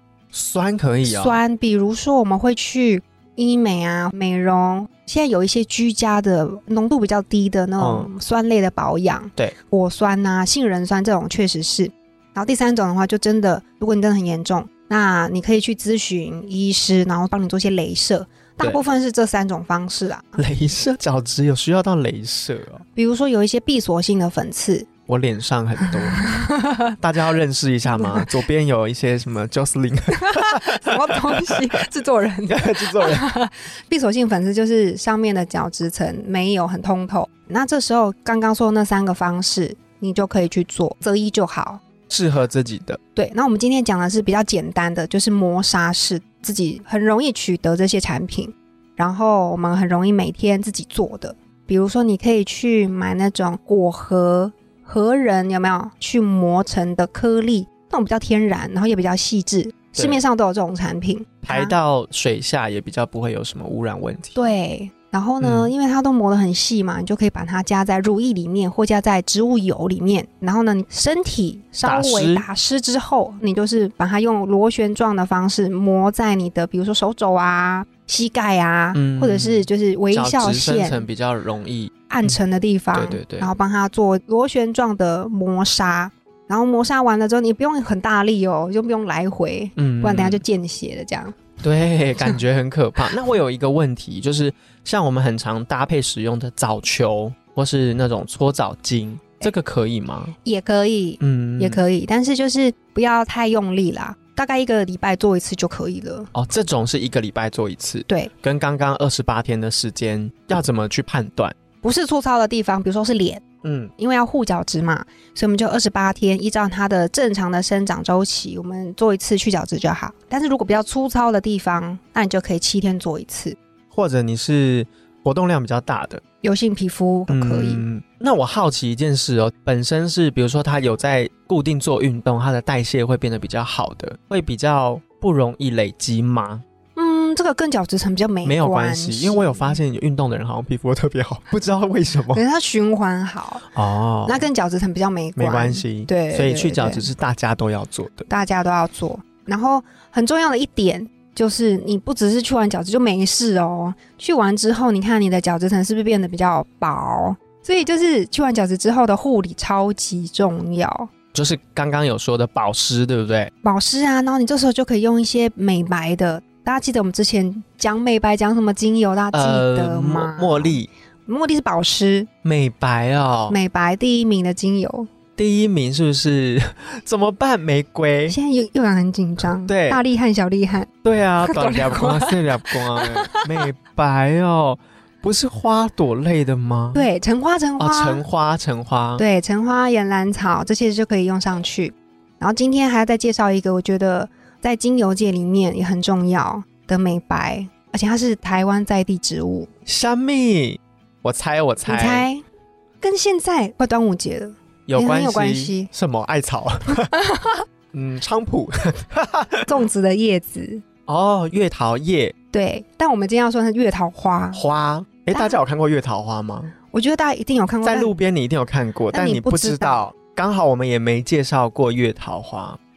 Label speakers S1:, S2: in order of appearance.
S1: 酸可以哦。
S2: 酸，比如说我们会去医美啊、美容，现在有一些居家的浓度比较低的那种酸类的保养，
S1: 对，
S2: 果酸啊、杏仁酸这种确实是。然后第三种的话，就真的，如果你真的很严重，那你可以去咨询医师，然后帮你做一些镭射。大
S1: 对
S2: 部分是这三种方式啊，
S1: 镭射角质有需要到镭射哦。
S2: 比如说有一些闭锁性的粉刺，
S1: 我脸上很多， 大家要认识一下吗？左边有一些什么 Jocelyn
S2: 什么东西？ 制作人
S1: 制作人，
S2: 闭锁性粉刺就是上面的角质层没有很通透，那这时候刚刚说的那三个方式，你就可以去做，择一就好。
S1: 适合自己的。
S2: 对，那我们今天讲的是比较简单的，就是磨砂式，自己很容易取得这些产品，然后我们很容易每天自己做的，比如说你可以去买那种果核核仁，有没有去磨成的颗粒，那种比较天然，然后也比较细致，
S1: 对
S2: 市面上都有这种产品，
S1: 排
S2: 它
S1: 到水下也比较不会有什么污染问题。
S2: 对，然后呢，
S1: 嗯
S2: 因为它都磨得很细嘛，你就可以把它加在乳液里面，或加在植物油里面。然后呢，你身体稍
S1: 打
S2: 微
S1: 湿
S2: 打湿之后，你就是把它用螺旋状的方式磨在你的，比如说手肘啊、膝盖啊，
S1: 嗯
S2: 或者是就是微
S1: 角
S2: 笑
S1: 质生
S2: 线
S1: 成比较容易，
S2: 暗沉的地方，
S1: 对对对
S2: 然后帮它做螺旋状的磨砂。然后磨砂完了之后，你不用很大力哦，就不用来回，
S1: 嗯
S2: 不然等下就见血了这样。
S1: 对，感觉很可怕。 那我有一个问题，就是像我们很常搭配使用的藻球或是那种搓澡巾，这个可以吗？
S2: 也可以，
S1: 嗯，
S2: 也
S1: 以。
S2: 可以，但是就是不要太用力啦，大概一个礼拜做一次就可以了。
S1: 哦，这种是一个礼拜做一次，
S2: 对，
S1: 跟刚刚二十八天的时间要怎么去判断？
S2: 不是粗糙的地方，比如说是脸，
S1: 嗯，
S2: 因为要护角质嘛，所以我们就二十八天，依照它的正常的生长周期，我们做一次去角质就好。但是如果比较粗糙的地方，那你就可以七天做一次。
S1: 或者你是活动量比较大的，
S2: 油性皮肤都可以，
S1: 嗯那我好奇一件事哦，本身是比如说他有在固定做运动，他的代谢会变得比较好的，会比较不容易累积吗？
S2: 嗯，这个跟角质层比较没
S1: 没有关
S2: 系，
S1: 系，因为我有发现有运动的人好像皮肤特别好， 不知道为什 么
S2: 可能它循环好，
S1: 哦。
S2: 那跟角质层比较没
S1: 没关
S2: 关。
S1: 系，
S2: 对
S1: 所
S2: 对
S1: 以去角
S2: 对
S1: 质是大家都要做的。
S2: 大家都要做。然后很重要的一点就是，你不只是去完角质就没事哦，去完之后，你看你的角质层是不是变得比较薄？所以就是去完角质之后的护理超级重要，
S1: 就是刚刚有说的保湿，对不对？
S2: 保湿啊，然后你这时候就可以用一些美白的。大家记得我们之前讲美白讲什么精油，大家啊记得吗？
S1: 呃茉茉，莉
S2: 呃茉莉是保湿
S1: 美白哦，
S2: 美白第一名的精油。
S1: 第一名是不是？ 怎么办？玫瑰？
S2: 现在又又让人紧张，
S1: 对
S2: 大厉害小厉害，
S1: 对 啊，
S2: 短
S1: 短
S2: 两
S1: 两光、碎两光，哎美白哦，不是花朵类的吗？
S2: 对，橙花橙花，
S1: 哦，橙花，橙花，
S2: 对，橙花、岩兰草这些就可以用上去。然后今天还要再介绍一个，我觉得在精油界里面也很重要的美白，而且它是台湾在地植物。
S1: 香蜜。我猜，我
S2: 你
S1: 猜，
S2: 猜，跟现在快端午节了，
S1: 有
S2: 也很
S1: 关
S2: 有
S1: 系？
S2: 关系
S1: 什么 艾草？嗯，菖蒲
S2: 粽子的叶子，
S1: 哦，月桃叶
S2: 对。但我们今天要说的是月桃花，
S1: 花。哎，
S2: 啊
S1: 大家有看过月桃花吗？
S2: 我觉得大家一定有看过，
S1: 在
S2: 但
S1: 路边你一定有看过，
S2: 但
S1: 但
S2: 你
S1: 你
S2: 不
S1: 不
S2: 知
S1: 知道。刚好我们也没介绍过月桃花，